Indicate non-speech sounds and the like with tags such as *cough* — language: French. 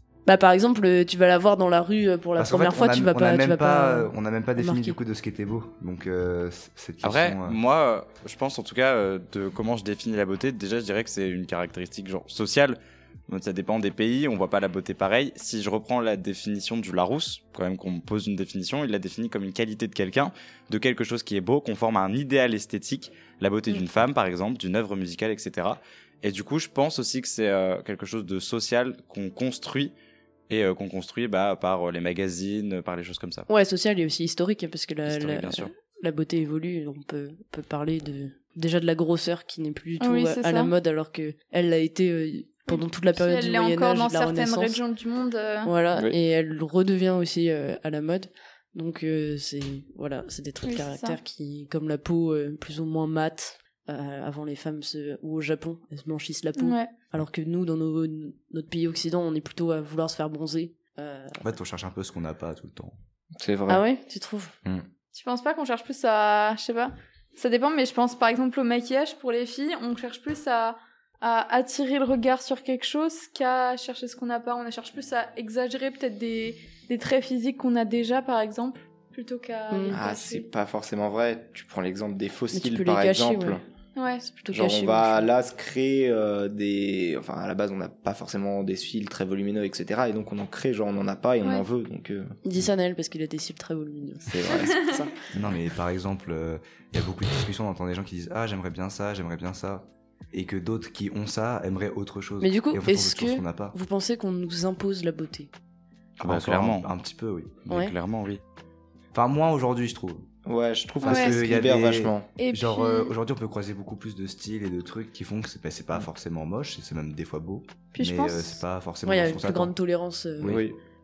bah par exemple, euh, tu vas la voir dans la rue euh, pour la parce qu'en première fait, fois, on a- tu vas on a pas tu même euh, vas pas On n'a même pas défini remarquer. du coup de ce qui était beau. Donc euh, c- cette question. Après, euh, moi, euh, je pense en tout cas euh, de comment je définis la beauté. Déjà, je dirais que c'est une caractéristique genre sociale. Donc, Ça dépend des pays, on voit pas la beauté pareil. Si je reprends la définition du Larousse, quand même qu'on me pose une définition, il la définit comme une qualité de quelqu'un, de quelque chose qui est beau, conforme à un idéal esthétique, la beauté Mm. d'une femme par exemple, d'une œuvre musicale, etc. Et du coup, je pense aussi que c'est euh, quelque chose de social qu'on construit et euh, qu'on construit bah, par euh, les magazines, par les choses comme ça. Ouais, social et aussi historique parce que la, Historique, la- bien sûr. la beauté évolue, on peut, on peut parler de déjà de la grosseur qui n'est plus du tout Oui, à, c'est à ça. la mode alors que elle l'a été euh, pendant toute la Si période elle du l'est Moyen encore Âge, dans de la certaines Renaissance. régions du monde. euh, Voilà, Oui. et elle redevient aussi euh, à la mode. Donc euh, c'est voilà, c'est des traits de Oui, c'est ça. caractère qui, comme la peau euh, plus ou moins mate, euh, avant les femmes se, ou au Japon, elles se blanchissent la peau, Ouais. alors que nous dans nos, notre pays occident, on est plutôt à vouloir se faire bronzer. Euh, En fait, on cherche un peu ce qu'on n'a pas tout le temps. C'est vrai. Ah ouais, tu trouves Mm. Tu penses pas qu'on cherche plus à. Je sais pas. Ça dépend, mais je pense par exemple au maquillage pour les filles, on cherche plus à, à attirer le regard sur quelque chose qu'à chercher ce qu'on n'a pas. On cherche plus à exagérer peut-être des, des traits physiques qu'on a déjà, par exemple, plutôt qu'à. Mm. les Ah, c'est casser. pas forcément vrai. Tu prends l'exemple des peux fossiles, les par cacher, exemple. ouais. Ouais. C'est plutôt Genre, caché. on ouais, va je trouve. là se créer euh, des. Enfin, à la base, on n'a pas forcément des cils très volumineux, etc. Et donc, on en crée, genre, on n'en a pas et on Ouais. en veut. Donc, euh, Il dit ça Naël parce qu'il a des cils très volumineux. *laughs* c'est vrai, c'est ça. Non, mais par exemple, euh, il y a beaucoup de discussions, on entend des gens qui disent Ah, j'aimerais bien ça, j'aimerais bien ça. Et que d'autres qui ont ça aimeraient autre chose. Mais du coup, Et en fait, on veut est-ce toujours ce que- qu'on n'a pas. Vous pensez qu'on nous impose la beauté Ah bah, encore clairement. Un, un petit peu, oui. Mais Ouais. Clairement, oui. Enfin, moins aujourd'hui, je trouve. Ouais, je trouve Parce que ça que se y a libère des- vachement. Et Genre, puis, euh, aujourd'hui, on peut croiser beaucoup plus de styles et de trucs qui font que c'est bah, c'est Mm. pas forcément moche, et c'est même des fois beau. Puis mais je pense- euh, c'est pas forcément Ouais, il y a ce une qu'on plus s'attend. grande tolérance. euh, Oui.